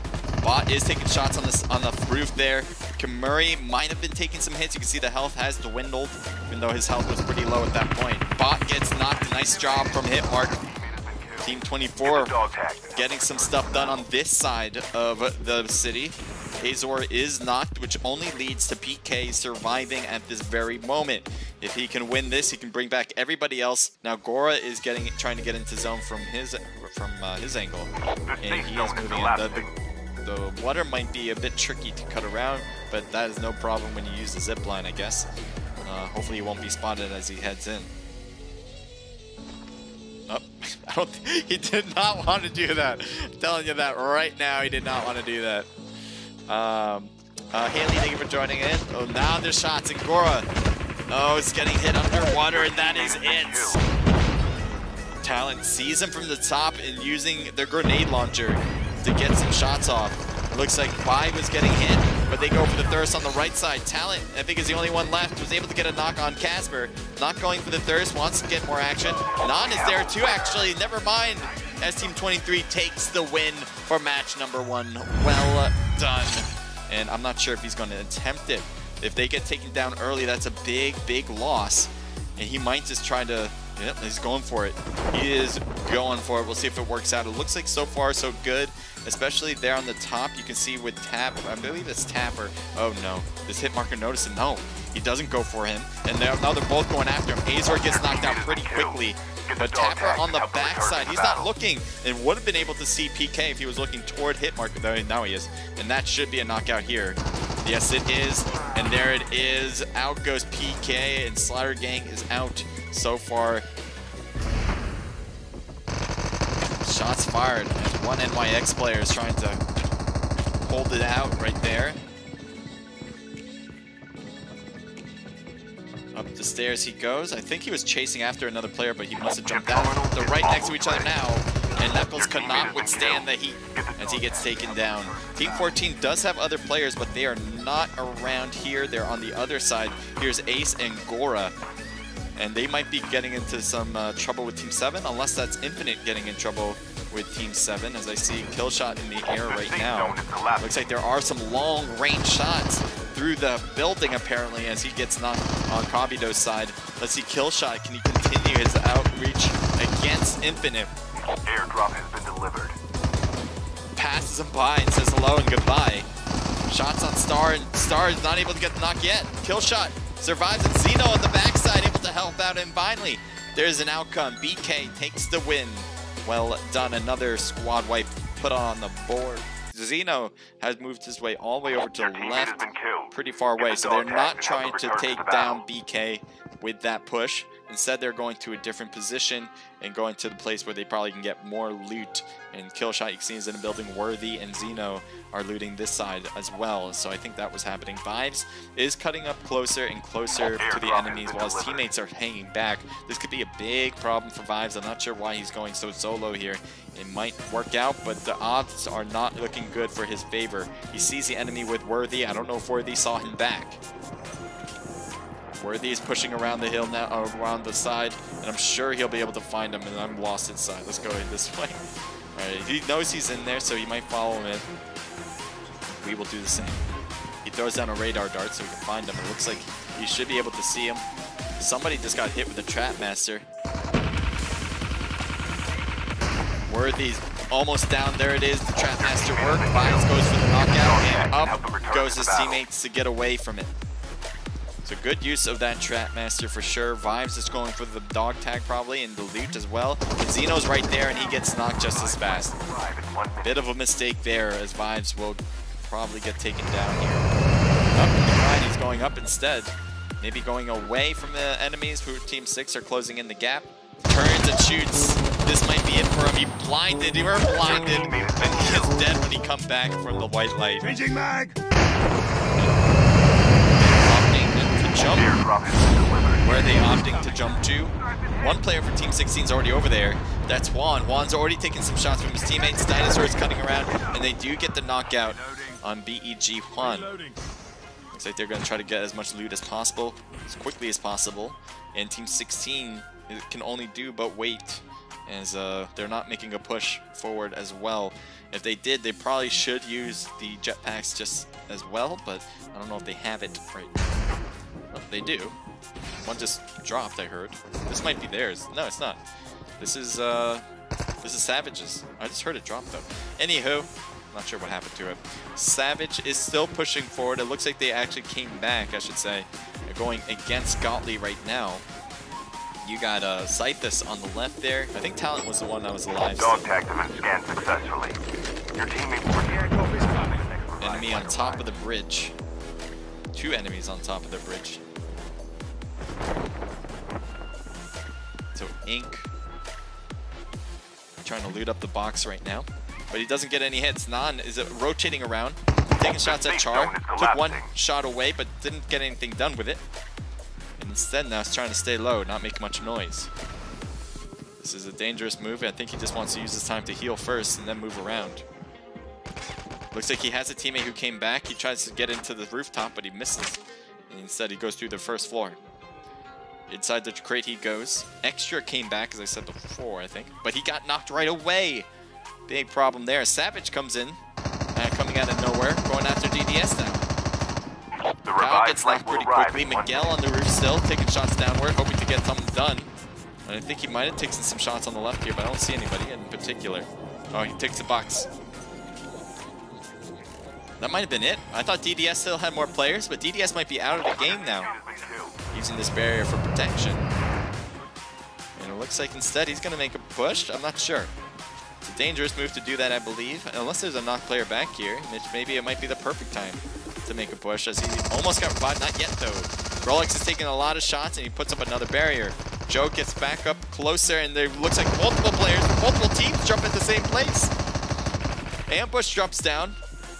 Bot is taking shots on this on the roof there. Kamuri might have been taking some hits. You can see the health has dwindled, even though his health was pretty low at that point. Bot gets knocked. Nice job from Hitmark. Team 24 getting some stuff done on this side of the city. Azor is knocked, which only leads to PK surviving at this very moment. If he can win this, he can bring back everybody else. Now Gora is getting trying to get into zone from his from uh, his angle, and he is moving in. The, the, the, water might be a bit tricky to cut around, but that is no problem when you use the zip line, I guess. Uh, hopefully he won't be spotted as he heads in. Oh, I don't. He did not want to do that. I'm telling you that right now. He did not want to do that. Um, uh, Haley, thank you for joining in. Oh, now there's shots in Gora. Oh, it's getting hit underwater, and that is it. Talent sees him from the top and using their grenade launcher to get some shots off. Looks like Bai was getting hit, but they go for the thirst on the right side. Talent, I think, is the only one left, was able to get a knock on Casper. Not going for the thirst, wants to get more action. Non is there too, actually. Never mind. As Team 23 takes the win for match number one. Well done. And I'm not sure if he's going to attempt it. If they get taken down early, that's a big, big loss. And he might just try to, yep, he's going for it. He is going for it. We'll see if it works out. It looks like so far so good, especially there on the top. You can see with Tap, I believe it's Tapper. Oh no, this hit marker noticed. No, he doesn't go for him. And now they're both going after him. Azor gets knocked out pretty quickly. But Tapper on the backside, he's not looking and would have been able to see PK if he was looking toward Hitmarker. Though now he is. And that should be a knockout here. Yes, it is. And there it is. Out goes PK, and Slaughter Gang is out so far. Shots fired. And one NYX player is trying to hold it out right there. Up the stairs he goes. I think he was chasing after another player, but he must have jumped out. They're right next to each other now, and Knuckles cannot withstand the heat as he gets taken down. Team 14 does have other players, but they are not around here. They're on the other side. Here's Ace and Gora, and they might be getting into some uh, trouble with Team 7, unless that's Infinite getting in trouble with Team 7, as I see Killshot in the air right now. Looks like there are some long-range shots through the building, apparently, as he gets knocked on Kabuto's side. Let's see Killshot. Can he continue his outreach against Infinite? Airdrop has been delivered. Passes him by and says hello and goodbye. Shots on Star, and Star is not able to get the knock yet. Killshot survives, and Zeno on the backside able to help out, and finally, there's an outcome. BK takes the win. Well done. Another squad wipe put on the board. Zeno has moved his way all the way over to the left, pretty far away. So they're not trying to take down BK with that push. Instead, they're going to a different position and going to the place where they probably can get more loot. And Killshot, you can see, is in a building. Worthy and Zeno are looting this side as well. So I think that was happening. Vibes is cutting up closer and closer to the enemies while his teammates are hanging back. This could be a big problem for Vibes. I'm not sure why he's going so solo here. It might work out, but the odds are not looking good for his favor. He sees the enemy with Worthy. I don't know if Worthy saw him back. Worthy is pushing around the hill now, uh, around the side, and I'm sure he'll be able to find him, and I'm lost inside. Let's go in this way. Alright, he knows he's in there, so he might follow him in. We will do the same. He throws down a radar dart so we can find him. It looks like he should be able to see him. Somebody just got hit with a Trap Master. Worthy's almost down. There it is. The Trap Master work. Vibes goes for the knockout, and up goes his teammates to get away from it. So good use of that Trap Master for sure. Vibes is going for the dog tag probably and the loot as well. And Zeno's right there and he gets knocked just as fast. Bit of a mistake there as Vibes will probably get taken down here. Up, he's going up instead. Maybe going away from the enemies who Team 6 are closing in the gap. Turns and shoots. This might be it for him. He blinded. He were blinded. And he is dead when he comes back from the white light. Changing mag! jump. Where are they opting to jump to? One player for Team 16 is already over there. That's Juan. Juan's already taking some shots from his teammates. Dinosaur is cutting around, and they do get the knockout on BEG Juan. Looks like they're going to try to get as much loot as possible, as quickly as possible. And Team 16 can only do but wait, as uh, they're not making a push forward as well. If they did, they probably should use the jetpacks just as well, but I don't know if they have it right now. Oh, they do. One just dropped, I heard. This might be theirs. No, it's not. This is, uh, this is Savage's. I just heard it drop, though. Anywho, not sure what happened to it. Savage is still pushing forward. It looks like they actually came back, I should say. They're going against Gottlieb right now. You got uh, Scythus on the left there. I think Talent was the one that was alive. Dog tagged him and scanned successfully. Your teammate Enemy on top of the bridge two enemies on top of the bridge. So Ink trying to loot up the box right now, but he doesn't get any hits. Nan is uh, rotating around, taking shots at Char. Took one shot away, but didn't get anything done with it. And instead now he's trying to stay low, not make much noise. This is a dangerous move. I think he just wants to use his time to heal first and then move around. Looks like he has a teammate who came back. He tries to get into the rooftop, but he misses. And instead, he goes through the first floor. Inside the crate he goes. Extra came back, as I said before, I think. But he got knocked right away. Big problem there. Savage comes in, uh, coming out of nowhere, going after DDS now. Kyle gets knocked pretty quickly. Miguel on the roof still, taking shots downward, hoping to get something done. And I think he might have taken some shots on the left here, but I don't see anybody in particular. Oh, he takes the box. That might have been it. I thought DDS still had more players, but DDS might be out of the game now. Using this barrier for protection. And it looks like instead he's going to make a push. I'm not sure. It's a dangerous move to do that, I believe. Unless there's a knock player back here, which maybe it might be the perfect time to make a push as he almost got revived. Not yet, though. Rolex is taking a lot of shots, and he puts up another barrier. Joe gets back up closer, and there looks like multiple players, multiple teams jump at the same place. Ambush drops down.